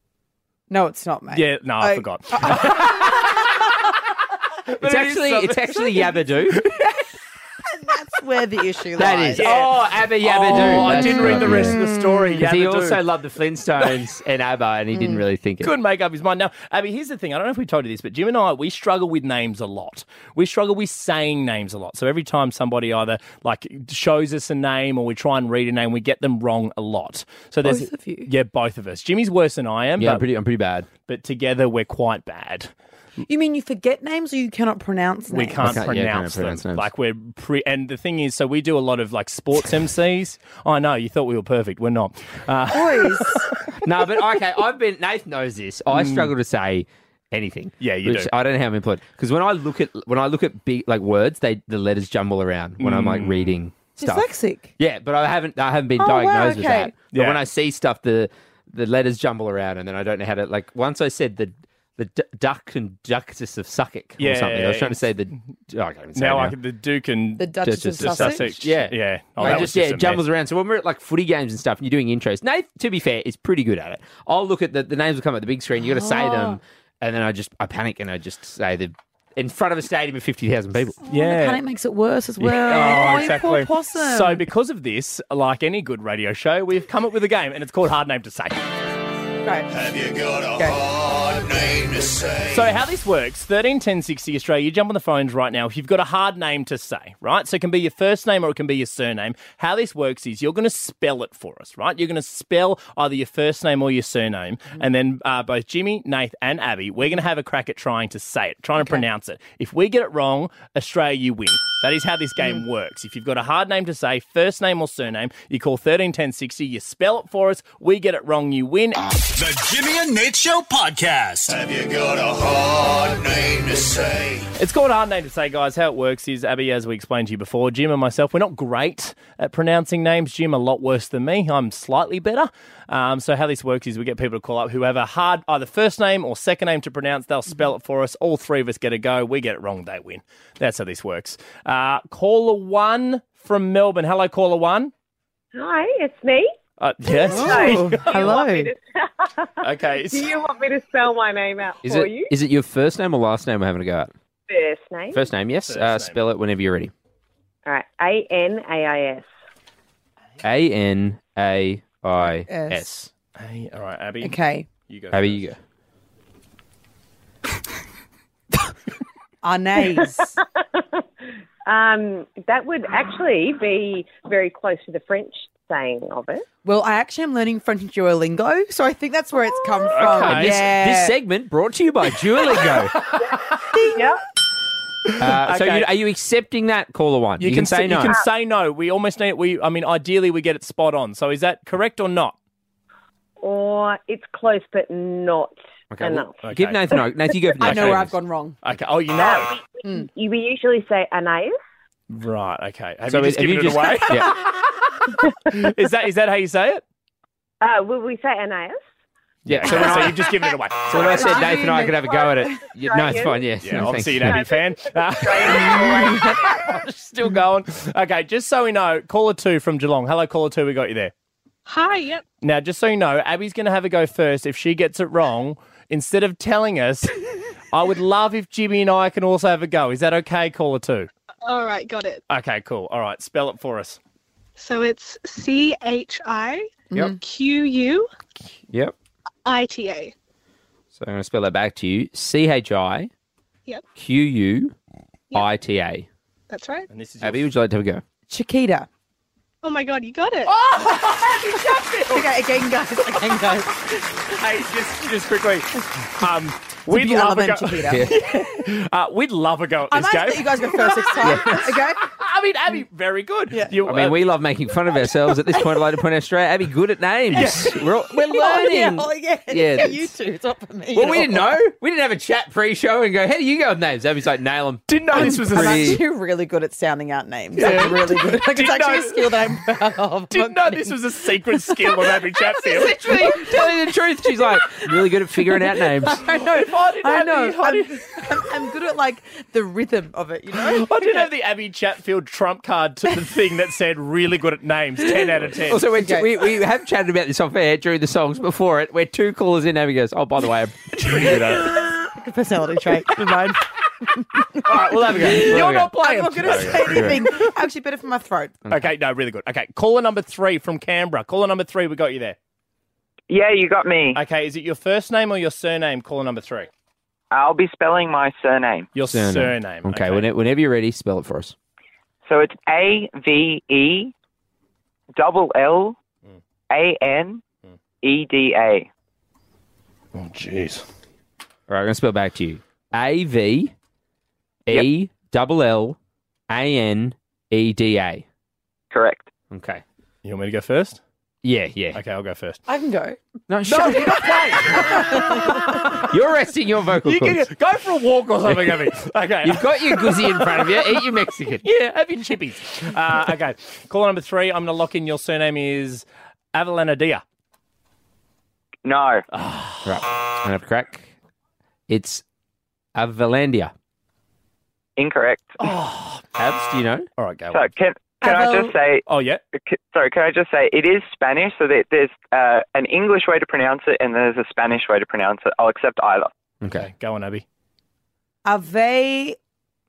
No, it's not, mate. Yeah, no, I Oh, forgot. It's actually it's actually Yabadoo. That's where the issue lies. That is. Oh, Abba Yabadoo. Oh, I That's didn't read the right, rest yeah. of the story. Because he Yabba Doo. also loved the Flintstones and ABBA, and he didn't really think it. couldn't make up his mind. Now, Abby, here's the thing. I don't know if we told you this, but Jim and I, we struggle with names a lot. We struggle with saying names a lot. So every time somebody either like shows us a name or we try and read a name, we get them wrong a lot. So there's Both of you? Yeah, both of us. Jimmy's worse than I am. Yeah, I'm but- pretty- I'm pretty bad. But together we're quite bad. You mean you forget names or you cannot pronounce names? We can't, can't- yeah, can't pronounce pronounce them. names. Like we're pre. And the thing is, so we do a lot of like sports MCs. I know you thought we were perfect. We're not. Uh, Boys. no, but okay, I've been. Nathan knows this. I Mm. struggle to say anything. Yeah, you which do. I don't know how I'm employed because when I look at when I look at big like words, they the letters jumble around when I'm like Mm. reading stuff. Dyslexic. Yeah, but I haven't I haven't been Oh, wow, diagnosed with okay. that. But Yeah. when I see stuff, the the letters jumble around, and then I don't know how to like. Once I said the. The d- duck and duchess of Suffolk, or Yeah, something. I was yeah, trying to say the. oh, I can't even say now it I can, the Duke and The Duchess of Sussex? Yeah, yeah. Oh, I that was just, yeah, a it jumbles mess. around. So when we're at like footy games and stuff, and you're doing intros, Nate, to be fair, is pretty good at it. I'll look at the, the names will come at the big screen. You got to say Oh. them, and then I just I panic and I just say the in front of a stadium of fifty thousand people. The panic makes it worse as well. Yeah. Oh, you poor possum. So, because of this, like any good radio show, we've come up with a game, and it's called Hard Name to Say. Have you got a hard name to say? So, how this works 13 10 60 Australia, you jump on the phones right now. If you've got a hard name to say, right? So, it can be your first name or it can be your surname. How this works is you're going to spell it for us, right? You're going to spell either your first name or your surname. And then uh, both Jimmy, Nath, and Abby, we're going to have a crack at trying to say it, trying to pronounce it. If we get it wrong, Australia, you win. That is how this game works. If you've got a hard name to say, first name or surname, you call 13 10 60, you spell it for us, we get it wrong, you win. The Jimmy and Nate Show podcast. Have you got a hard name to say? It's called Hard Name to Say, guys. How it works is, Abby, as we explained to you before, Jim and myself, we're not great at pronouncing names. Jim, a lot worse than me. I'm slightly better. Um, so, how this works is we get people to call up who have a hard, either first name or second name to pronounce. They'll spell it for us. All three of us get a go. We get it wrong, they win. That's how this works. Uh, caller one from Melbourne. Hello, caller one. Oh. Hi, it's me. Uh, yes. Hello. Hello. okay. Do you want me to spell my name out Is for it you? is it your first name or last name we're having a go at? First name. First name, yes. uh, Spell it whenever you're ready. All right. A N A I S. A N A I S. S. Hey, all right, Abby. Okay. You go. Abby, you go. Arnaise. um, that would actually be very close to the French saying of it. Well, I actually am learning French in Duolingo, so I think that's where it's come Oh, from. Okay, this- Oh, Yeah. this, segment brought to you by Duolingo. yep. Uh, So, Okay. you, are you accepting that caller one? You, can, say, no. You can say no. We almost need. We. I mean, ideally, we get it spot on. So, is that correct or not? Or it's close but not enough. well, Give Nathan no. Nathan, you go for I Nathan. know where I've gone wrong. Hmm. Okay. Oh, you know. You, we usually say Anais. Right. Okay. Have So you is- just have given you it just- away? Yeah. is that is that how you say it? Uh, will we say Anais? Yeah. So, so you've just given it away. So when I said Nathan and I could have a go at it, you- no, it's fine. Yes. Yeah, no, obviously you're thanks. an Abby fan. Uh, Still going. Okay, just so we know, caller two from Geelong. Hello, caller two. We got you there. Hi, yep. Now, just so you know, Abby's going to have a go first. If she gets it wrong, instead of telling us, I would love if Jimmy and I can also have a go. Is that okay, caller two? All right, got it. Okay, cool. All right, spell it for us. So it's C H I Yep. Q U Yep. I T A. So I'm going to spell that back to you. C H I Yep, Q U I T A. that's right. And this is Abby, would you like to have a go? Chiquita. Oh my god, you got it. Oh, you it. Okay, again, guys. Again, guys. Hey, just just quickly. Um, we'd beautiful love a go. element, uh, we'd love a go at I this might game. let you guys go first next time. Okay. I mean, Abby, very good. uh, Yeah. I mean, we love making fun of ourselves. At this point, I'd like to point out straight, Abby, good at names. We're, all, we're learning. Oh, yeah. Yeah, yeah that's- you oh, two. It's not for me. Well, at we didn't all. know. We didn't have a chat pre-show and go, "How do you go with names?" Abby's like, "Nail them." Didn't know this was a I'm Pretty- actually really good at sounding out names. Yeah. I'm really good. Like, Didn't it's actually know- a skill that I'm proud of. Didn't know this was a secret skill of Abby Chatfield. Literally telling the truth. She's like, really good at figuring out names. I know. I, know. I'm, I'm, I'm good at like the rhythm of it. You know. I did have the Abby Chatfield trump card to the thing that said really good at names, 10 out of 10. Also, we're we, we have chatted about this off air during the songs before it, where two callers in, Abby goes, "Oh, by the way, I'm pretty good at it." Good personality trait. Never mind. All right, we'll have a go. We'll have a go. I'm not going to say anything. Actually, better for my throat. Okay, no, really good. Okay, caller number three from Canberra. Caller number three, we got you there. Yeah, you got me. Okay, is it your first name or your surname, caller number three? I'll be spelling my surname. Your surname. Okay, Whenever, whenever you're ready, spell it for us. So it's A V E double L A N E D A. Oh, jeez. All right, I'm going to spell back to you. A V E double L A N E D A. Correct. Okay. You want me to go first? Yeah, yeah. Okay, I'll go first. I can go. No, shut up. You're resting your vocal You can cords. go for a walk or something, Abby. Okay. You've got your guzzi in front of you. Eat your Mexican. Yeah, have your chippies. Uh, okay. Caller number three, I'm going to lock in your surname is Avalanadea. No. Ah. Ah. Right. I'm gonna have a crack. It's Avalandia. Incorrect. Abs, do you know? All right, go. So can can I just say? Oh yeah. Sorry, can I just say it is Spanish? So that there's uh, an English way to pronounce it, and there's a Spanish way to pronounce it. I'll accept either. Okay. Go on, Abby. Ave